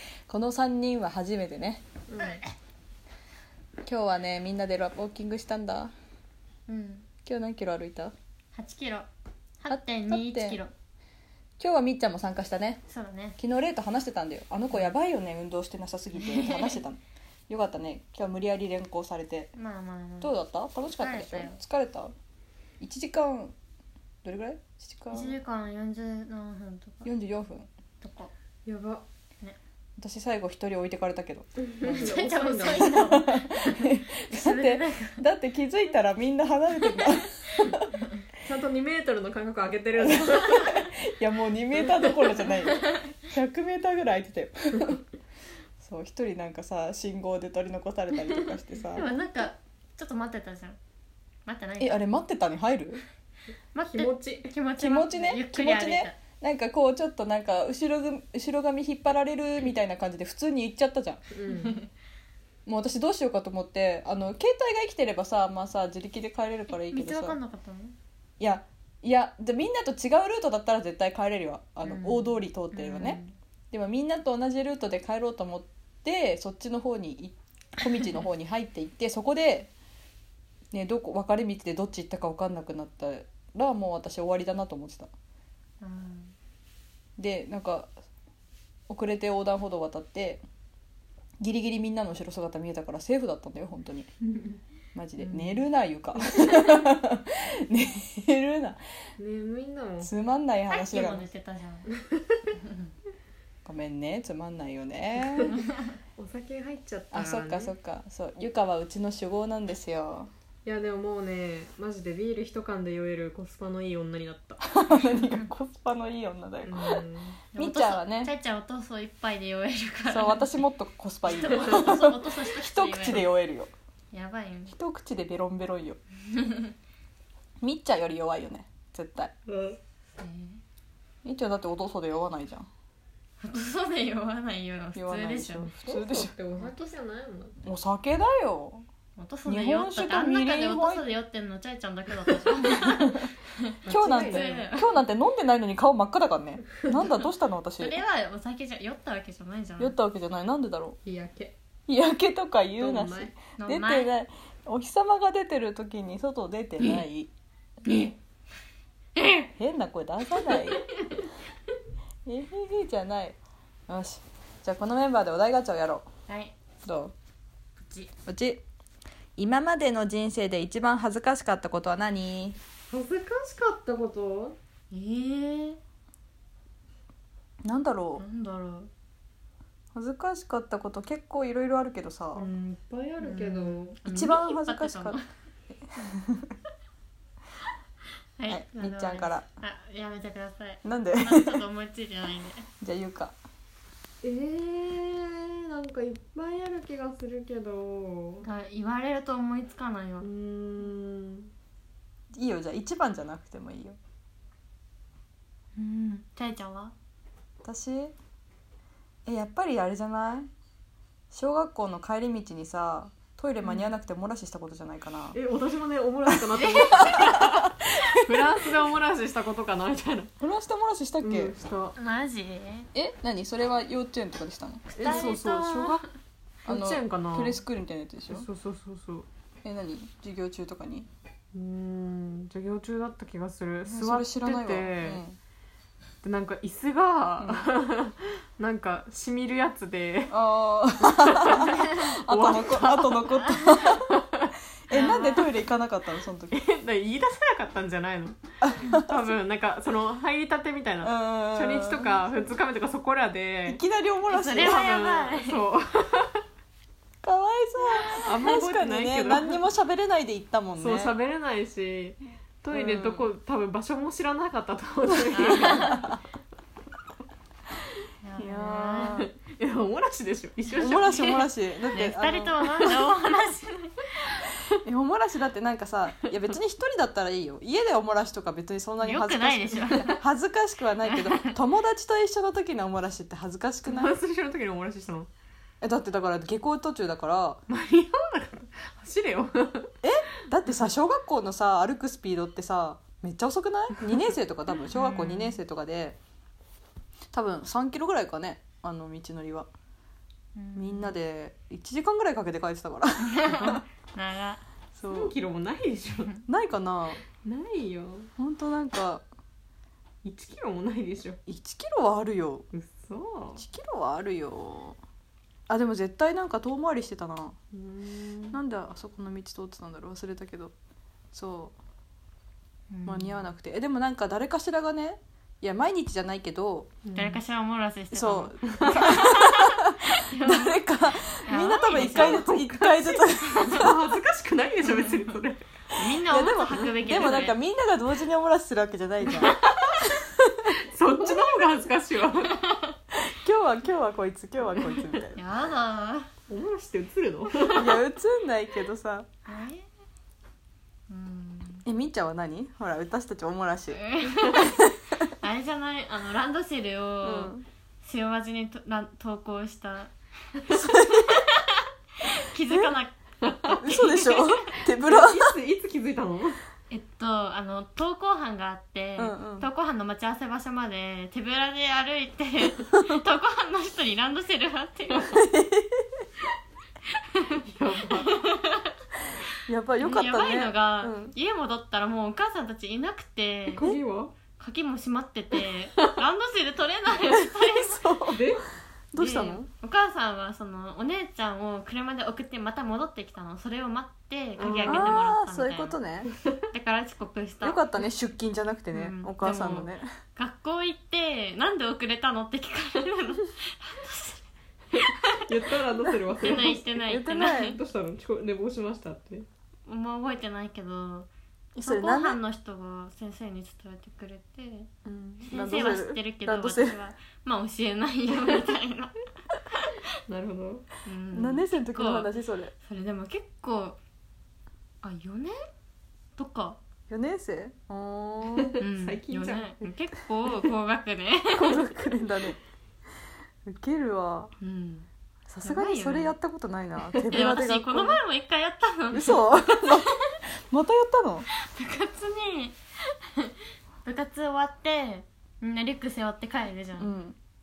この三人は初めてね。す。今日はね、みんなでラウォーキングしたんだ。うん。今日何キロ歩いた。八キロ。八点二一キロ。今日はみっちゃんも参加したね。そうだね。昨日レイと話してたんだよ。あの子やばいよね、運動してなさすぎて、話してたの。 よかったね、今日無理やり連行されて。まあまあまあ。どうだった楽しかったでしょ疲れ疲れた一時間どれぐらい一時間一時間四十何分とか。 44分とか。やば。私最後一人置いてかれ たけどめちゃめちゃ遅遅いいなな。だだってだって気づいたらみんな離れて たいちゃんと2メートルの間隔空けてるんだ。やもう2メーターどころじゃないよ100メーターぐらい空いてたよ そう一人なんかさ信号で取り残されたりとかしてさでもなんかちょっと待ってたじゃん。待ってないえ。あれ待ってたに入る待気っ持て。ち。気持ち気持ちねゆっくり歩い気持ちねた。なんかこうちょっとなんか後ろぐ後ろ髪引っ張られるみたいな感じで普通に行っちゃったじゃんうん。もう私どうしようかと思ってあの携帯が生きてればさまあさ自力で帰れるからいいけ道どわかんさなかったの？いやいやでみんなと違うルートだったら絶対帰れるよあの、うん大通り通ってればね、でもみんなと同じルートで帰ろうと思ってそっちの方にい小道の方に入っていってそこで、ね、どこ分かれ道でどっち行ったか分かんなくなったらもう私終わりだなと思ってたうん。うん。でなんか遅れて横断歩道渡ってギリギリみんなの後ろ姿見えたからセーフだったんだよ本当にマジで、うん寝るなゆ か寝るな眠いんだもん。つまんないさっ話きだかもら寝てたじゃん。ごめんねつまんないよね お酒入っちゃったあそっかそっっかそうゆかはうちの酒豪なんですよいやでももうねマジでビール一缶で酔えるコスパのいい女になった 何がコスパのいい女だよう、んみっちゃんはねちゃいちゃんおとそ一杯で酔えるからそう私もっとコスパい いよおとそおとそ一口一口で酔えるよやばいよね一口でベロンベロ ンよみっちゃんより弱いよね絶対みっちゃんだってお父さんで酔わないじゃんおとそで酔わないような普酔わな通いでしょ普通でしょお酒じゃないもんだょお酒だよおとそで酔ったってあん中でおとそで酔ってんのちゃいちゃんだけだったじゃん今日なん間て違いない今日なんて飲んでないのに顔真っ赤だからねなんだどうしたの私それはお酒じゃ酔ったわけじゃないじゃん酔ったわけじゃないなんでだろ日焼けう日焼けとか言うなしど飲んまい出てまないないお日様が出てる時に外出てない変な声出さないえへへじゃないよしじゃあこのメンバーでお題ガチャをやろはい、うどこっちううち今までの人生で一番恥ずかしかったことは何恥ずかしかったことえー、なんだろなうんだろ恥ずかしかったこと結構いろいろあるけどさ、うんいっぱいあるけどうんう一番恥ずかしかった耳引っ張うははいい、みっちゃんからあやめてくださいなんで まだちょっと思いついてないんで じゃあ言うかえー、なんかいっぱいある気がするけどが言われると思いつかないわうーんいいよじゃあ一番じゃなくてもいいようんちゃいちゃんは私えやっぱりあれじゃない小学校の帰り道にさトイレ間に合わなくて漏らししたことじゃないかな、え私もねおもらしかなって思った フランスでおもらししたことかなみたいな漏らした漏らししたっけ、うんしたマジえ何それは幼稚園とかでしたのえ二人とそうそう小学あの幼稚園かなプレスクールみたいなやつでしょそうそうそうそうえ何授業中とかにうーん授業中だった気がするえ座っててそれ知らないわ、でなんか椅子が、 なんかしみるやつで あーあと残あと残ったえなんでトイレ行かなかったのその時だから言い出せなかったんじ ゃないの多分なんかその入りたてみたいな初初日とか2日目とかそこらいできなりお漏らしそれはやばい多分そうかわいあんまそう確覚えかてないにけねど、何にも喋れないで行ったもんねそう喋れないしトイレどこ、多分場所も知らなかったと思うしいやーいやおもらしでしょ一緒おじもゃんらしおもらしだってね、あの 二人ともなんでお話えおもらしだってなんかさいや別に一人だったらいいよ家でおもらしとか別にそんなによ恥くずなかいでしくしょ恥ずかしくはないけど友達と一緒の時のおもらしって恥ずかしく ない男子の時におもらししたのえだってだから下校途中だから走れよだってさ小学校のさ歩くスピードってさめっちゃ遅くない ?2 年生とか多分小学校うん2年生とかで多分3キロぐらいかねあの道のりはみんなで1時間ぐらいかけて帰ってたから 長そ3うキロもないでしょないかなないよほんとなんか1キロもないでしょ1キロはあるようそ1キロはあるよあでも絶対なんか遠回りしてたななんであそこの道通ってたんだろう忘れたけどそう間に合わなくくてえでもなんか誰かしらがねいや毎日じゃないけど誰かしらおもらせしてたそのう 誰かいやみんな多分一回 ずつ一回ずつ恥ずかしくないでしょ別にそれみんいなやおむでつ履くべもきだでよもなんかみんなが同時におもらしするわけじゃない じゃん今そっちの方が恥ずかしいわ日は今日はこいつ今日はこいつみたいやだおもらしって映るのないや映んないけどさえうんえみっちゃんは何ほら私たちおもらし、あれじゃないあのランドセルうをん、塩味にとらん投稿した 気づかな嘘で しょ手ぶらいついつ気づいたのえっとあの登校班があって、うんうん登校班の待ち合わせ場所まで手ぶらで歩い て登校班の人にランドセル貼ってよやばいよかったねやばいのが、うん家戻ったらもうお母さんたちいなくて鍵は鍵も閉まってて ランドセル取れないみたいそうでどうしたでのお母さんはそのお姉ちゃんを車で送ってまた戻ってきたのそれを待って鍵開けてもらっああたーみそたういいうなことねだから遅刻したよかったね出勤じゃなくてね、うんお母さんのね学校行ってなんで遅れたのって聞かれる の言ったらどうする忘言れってないましない言っしてて言っなていたどうしたの遅刻寝坊しましたってあんま覚えてないけどそれ後何半の人が先生に伝えてくれてうんラン先生ドセルは知ってるけどランド私セルはまあ教えないよみたい な、なるほどうん何年生の時の話それそれでも結構あ4年と か、 4年生うおーん、最近じゃん四年結構高学 年、高学年だねウケるわうん、さすがにそれやったこと ないな手ぶえらで私学この校前も一回やったの 嘘ままたやったの 部活に 部活終わってみんなリュック背負って帰るじゃん、うん